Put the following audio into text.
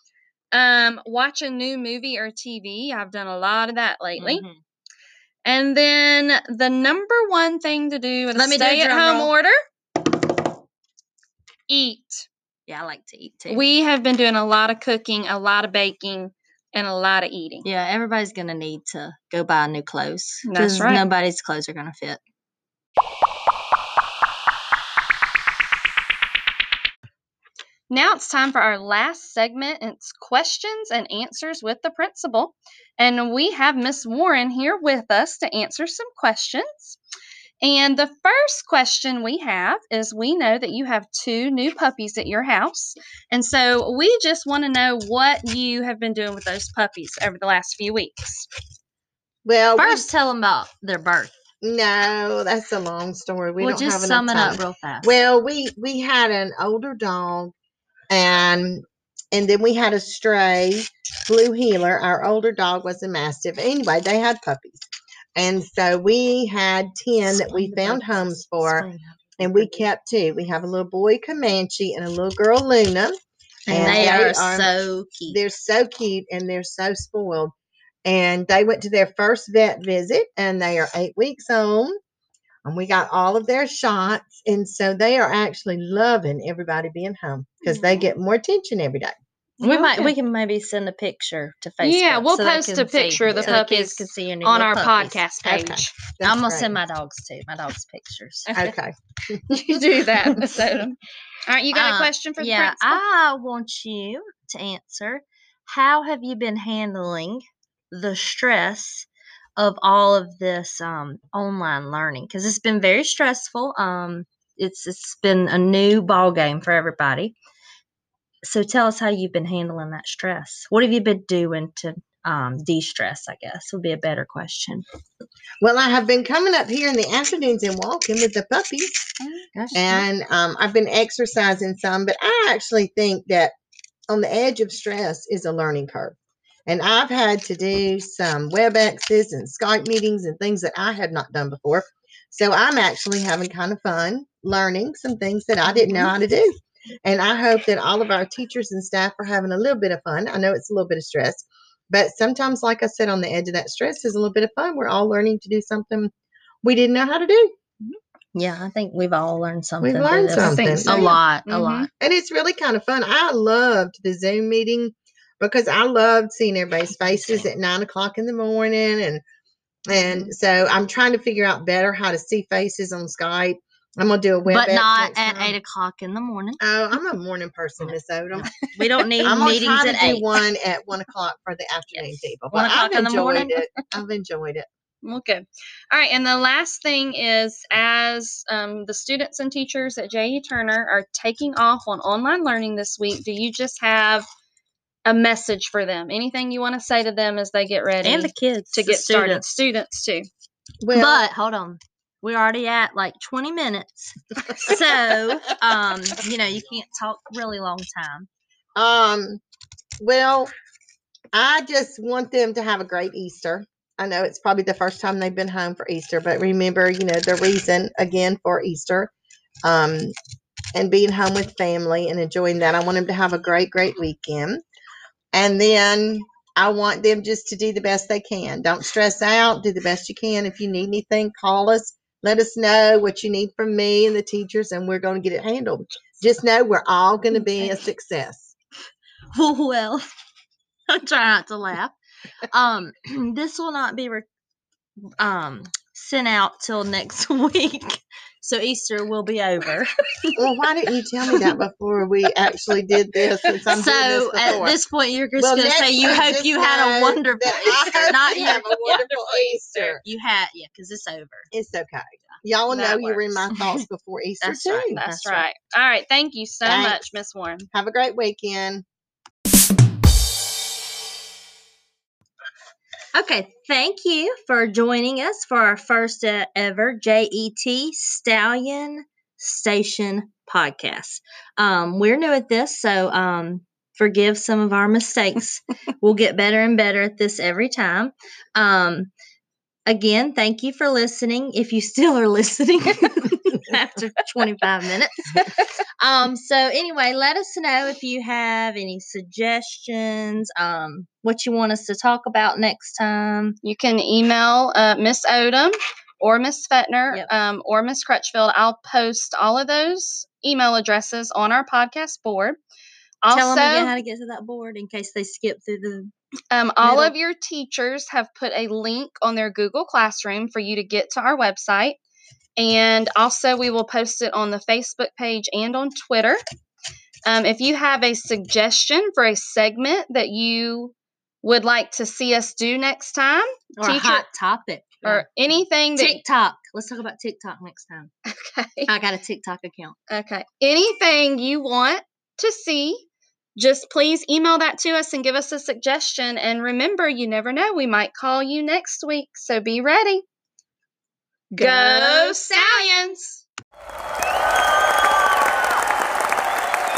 um, watch a new movie or TV. I've done a lot of that lately. Mhm. And then the number one thing to do in Let a me do a stay at drum home order eat. Yeah, I like to eat too. We have been doing a lot of cooking, a lot of baking, and a lot of eating. yeah, everybody's gonna need to go buy new clothes That's right. nobody's clothes are gonna fit. Now it's time for our last segment. It's questions and answers with the principal. And we have Miss Warren here with us to answer some questions. And the first question we have is we know that you have two new puppies at your house. And so we just want to know what you have been doing with those puppies over the last few weeks. Well, we- First, tell them about their birth. no, that's a long story. We well, don't just have sum it time. up real fast. Well, we we had an older dog, and and then we had a stray blue heeler. Our older dog was a mastiff. Anyway, they had puppies, and so we had ten that we found homes for, Explain how to and we kept two. We have a little boy Comanche and a little girl Luna. And, and they, they are, are- so cute. They're so cute and they're so spoiled. And they went to their first vet visit and they are eight weeks old. And we got all of their shots. And so they are actually loving everybody being home because they get more attention every day. We might we can maybe send a picture to Facebook. Yeah, we'll so post a can see- picture of the so the puppies can see on our puppies. podcast page. That's I'm gonna great. send my dogs too. My dogs pictures. Okay. you do that, Miss Odom. All right, you got a Uh, question for the yeah, principal? I want you to answer. How have you been handling the stress of all of this um, online learning? Because it's been very stressful. Um, it's it's been a new ball game for everybody. So tell us how you've been handling that stress. What have you been doing to um, de-stress? I guess would be a better question. Well, I have been coming up here in the afternoons and walking with the puppies. Gosh, and um, I've been exercising some, but I actually think that on the edge of stress is a learning curve. And I've had to do some WebExes and Skype meetings and things that I had not done before. So I'm actually having kind of fun learning some things that I didn't know how to do. And I hope that all of our teachers and staff are having a little bit of fun. I know it's a little bit of stress, but sometimes, like I said, on the edge of that stress is a little bit of fun. We're all learning to do something we didn't know how to do. yeah, I think we've all learned something. through learned something. A Yeah. lot, a Mhm. lot. and it's really kind of fun. I loved the Zoom meeting because I loved seeing everybody's faces at nine o'clock in the morning, and and so I'm trying to figure out better how to see faces on Skype. I'm gonna do a web, but not at eight o'clock in the morning. Oh, I'm a morning person, Miss Odom. We don't need I'm meetings try to at do eight. one at one o'clock for the afternoon people. One But o'clock I've in the enjoyed morning? it. I've enjoyed it. Okay. All right, and the last thing is as um, the students and teachers at J.E. Turner are taking off on online learning this week, do you just have a message for them? Anything you want to say to them as they get ready and the kids to the get started? students. Students too. Well, but hold on, we're already at like twenty minutes, so um, you know you can't talk really long time. Um, well, I just want them to have a great Easter. I know it's probably the first time they've been home for Easter, but remember, you know, the reason again for Easter, um, and being home with family and enjoying that. I want them to have a great, great weekend. And then I want them just to do the best they can. Don't stress out. Do the best you can. If you need anything, call us. Let us know what you need from me and the teachers, and we're going to get it handled. Just know we're all going to be a success. well, I'm trying not to laugh. Um, this will not be re- um sent out till next week, so Easter will be over. Well, why didn't you tell me that before we actually did this? Since I'm doing so this at this point, you're just Well, going to say you hope you had a wonderful that I Easter. hope Not you you. have a wonderful Easter. You had, yeah, because it's over. It's okay. Y'all know That you were in my thoughts before Easter That's too. right. That's, That's right. right. All right. Thank you so Thanks. much, Miss Warren. Have a great weekend. Okay, thank you for joining us for our first uh, ever JET Stallion Station podcast. Um, we're new at this, so um, forgive some of our mistakes. we'll get better and better at this every time. Um, again, thank you for listening. If you still are listening after 25 minutes. Um, so anyway, let us know if you have any suggestions, um, what you want us to talk about next time. You can email uh, Miss Odom or Miss Fetner Yep. um, or Miss Crutchfield. I'll post all of those email addresses on our podcast board. Also, Tell them again how to get to that board in case they skip through the. Um, all middle. of your teachers have put a link on their Google Classroom for you to get to our website. And also, we will post it on the Facebook page and on Twitter. Um, if you have a suggestion for a segment that you would like to see us do next time, Or a hot topic. or anything that TikTok. Let's talk about TikTok next time. okay, I got a TikTok account. okay, anything you want to see, just please email that to us and give us a suggestion. And remember, you never know, we might call you next week, so be ready. Go Stallions!